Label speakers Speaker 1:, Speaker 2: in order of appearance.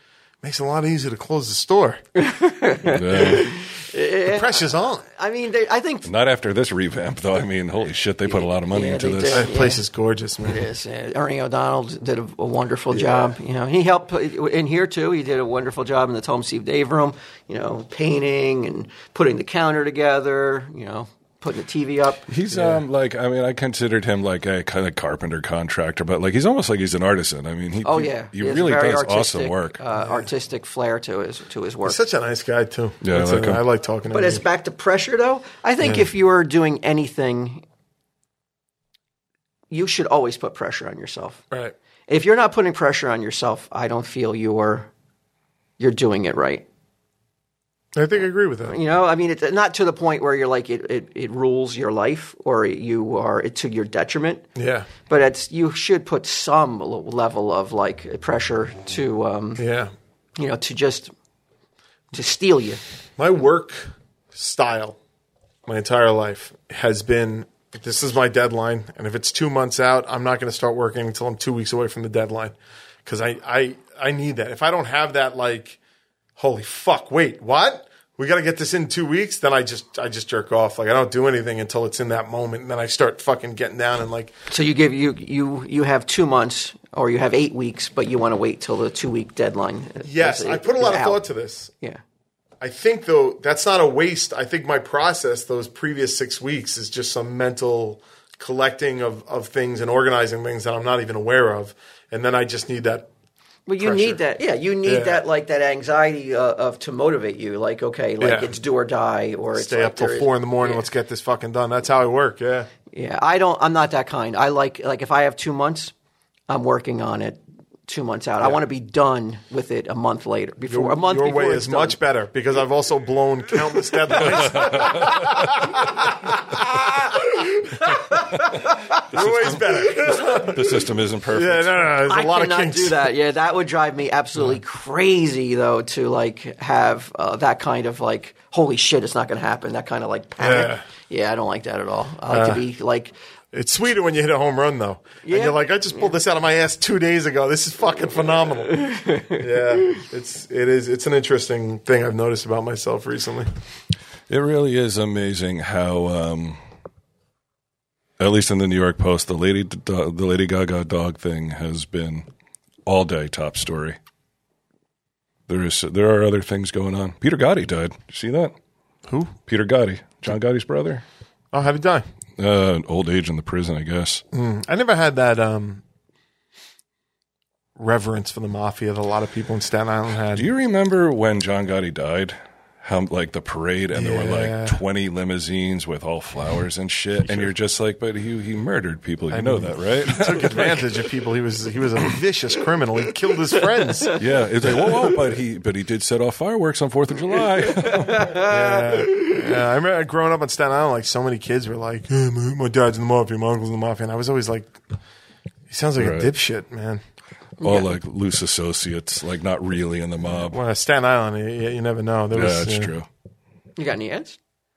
Speaker 1: makes it a lot easier to close the store.
Speaker 2: Yeah.
Speaker 1: The pressure's on.
Speaker 3: I mean, they, I think
Speaker 2: Not after this revamp, though. I mean, holy shit, they put a lot of money
Speaker 3: Yeah,
Speaker 2: into
Speaker 3: they
Speaker 2: this.
Speaker 3: did.
Speaker 1: That place is gorgeous, man.
Speaker 3: Yes, uh, Ernie O'Donnell did a, a wonderful job. You know, he helped in here too. He did a wonderful job in the Tom Steve Dave room. You know, painting and putting the counter together. You know, putting the TV up.
Speaker 2: He's um like I mean I considered him like a kind of carpenter contractor, but like he's almost like he's an artisan. I mean he
Speaker 3: Oh yeah,
Speaker 2: he, he
Speaker 3: has a
Speaker 2: really
Speaker 3: very
Speaker 2: does
Speaker 3: artistic,
Speaker 2: awesome work.
Speaker 3: Uh, Artistic flair to his to his work.
Speaker 1: Such a nice guy too.
Speaker 2: Yeah, I
Speaker 1: That's
Speaker 2: like
Speaker 1: it.
Speaker 2: him.
Speaker 1: I like talking to
Speaker 3: But
Speaker 1: him.
Speaker 3: it's back to pressure, though. I think if you are doing anything, you should always put pressure on yourself.
Speaker 1: right.
Speaker 3: If you're not putting pressure on yourself, I don't feel you're you're doing it right.
Speaker 1: I think I agree with that.
Speaker 3: You know, I mean, it's not to the point where you're like it, it, it rules your life or you are it to your detriment.
Speaker 1: Yeah.
Speaker 3: But it's you should put some l- level of like pressure to um,
Speaker 1: Yeah.
Speaker 3: you know to just to steal you.
Speaker 1: my work style my entire life has been this is my deadline and if it's two months out i'm not going to start working until i'm two weeks away from the deadline because I, I i need that if i don't have that like holy fuck wait what we got to get this in two weeks then i just i just jerk off like i don't do anything until it's in that moment and then i start fucking getting down and like
Speaker 3: So you give you you you have two months or you have eight weeks, but you want to wait till the two week deadline. is-
Speaker 1: yes
Speaker 3: is-
Speaker 1: i put a lot
Speaker 3: is
Speaker 1: of
Speaker 3: out.
Speaker 1: thought to this
Speaker 3: Yeah.
Speaker 1: I think though that's not a waste. I think my process those previous six weeks is just some mental collecting of, of things and organizing things that I'm not even aware of, and then I just need that.
Speaker 3: Well, you
Speaker 1: Pressure.
Speaker 3: need that. Yeah, you need
Speaker 1: Yeah.
Speaker 3: that like that anxiety uh, of to motivate you. Like okay, like
Speaker 1: Yeah.
Speaker 3: it's do or die, or it's
Speaker 1: Stay
Speaker 3: like
Speaker 1: up till
Speaker 3: there is-
Speaker 1: four in the morning. Let's get this fucking done. That's how I work. Yeah,
Speaker 3: Yeah, I don't. I'm not that kind. I like like if I have two months, I'm working on it two months out. I want to be done with it a month later. Before a month
Speaker 1: your
Speaker 3: before
Speaker 1: way
Speaker 3: it's
Speaker 1: is
Speaker 3: done.
Speaker 1: much better because I've also blown countless deadlines. your way's better.
Speaker 3: Uh,
Speaker 2: the system isn't perfect.
Speaker 1: Yeah, no, no, no. There's a
Speaker 3: I
Speaker 1: lot of
Speaker 3: cannot
Speaker 1: kinks.
Speaker 3: do that. Yeah, that would drive me absolutely crazy though to like have uh, that kind of like holy shit, it's not going to happen. That kind of like panic. Yeah. I don't like that at all. I
Speaker 1: Uh.
Speaker 3: like to be like.
Speaker 1: It's sweeter when you hit a home run, though.
Speaker 3: Yeah.
Speaker 1: And you're like, I just pulled this out of my ass two days ago. This is fucking phenomenal. yeah, it's it is. It's an interesting thing I've noticed about myself recently.
Speaker 2: It really is amazing how, um, at least in the New York Post, the lady the Lady Gaga dog thing has been all day top story. There is there are other things going on. Peter Gotti died. You see that?
Speaker 1: Who?
Speaker 2: Peter Gotti, John Gotti's brother.
Speaker 1: Oh, how did die?
Speaker 2: Uh, old age in the prison, I guess.
Speaker 1: I never had that um, reverence for the mafia that a lot of people in Staten Island had.
Speaker 2: Do you remember when John Gotti died? How like the parade, and there were
Speaker 1: Yeah.
Speaker 2: like twenty limousines with all flowers and shit, and you're just like, but he he murdered people. You know that, right?
Speaker 1: took advantage of people. He was he was a vicious criminal. He killed his friends.
Speaker 2: Yeah, it's like whoa, whoa, but he but he did set off fireworks on Fourth of July.
Speaker 1: Yeah, yeah. I remember growing up on Staten Island, like so many kids were like, "Yeah, my, my dad's in the mafia, my uncle's in the mafia, and I was always like, he sounds like
Speaker 2: Right.
Speaker 1: a dipshit, man.
Speaker 2: All like loose associates, like not really in the mob.
Speaker 1: Well, Staten Island, you, you never know. There
Speaker 2: Yeah,
Speaker 1: was,
Speaker 2: that's
Speaker 1: uh,
Speaker 2: true.
Speaker 3: You got any ads?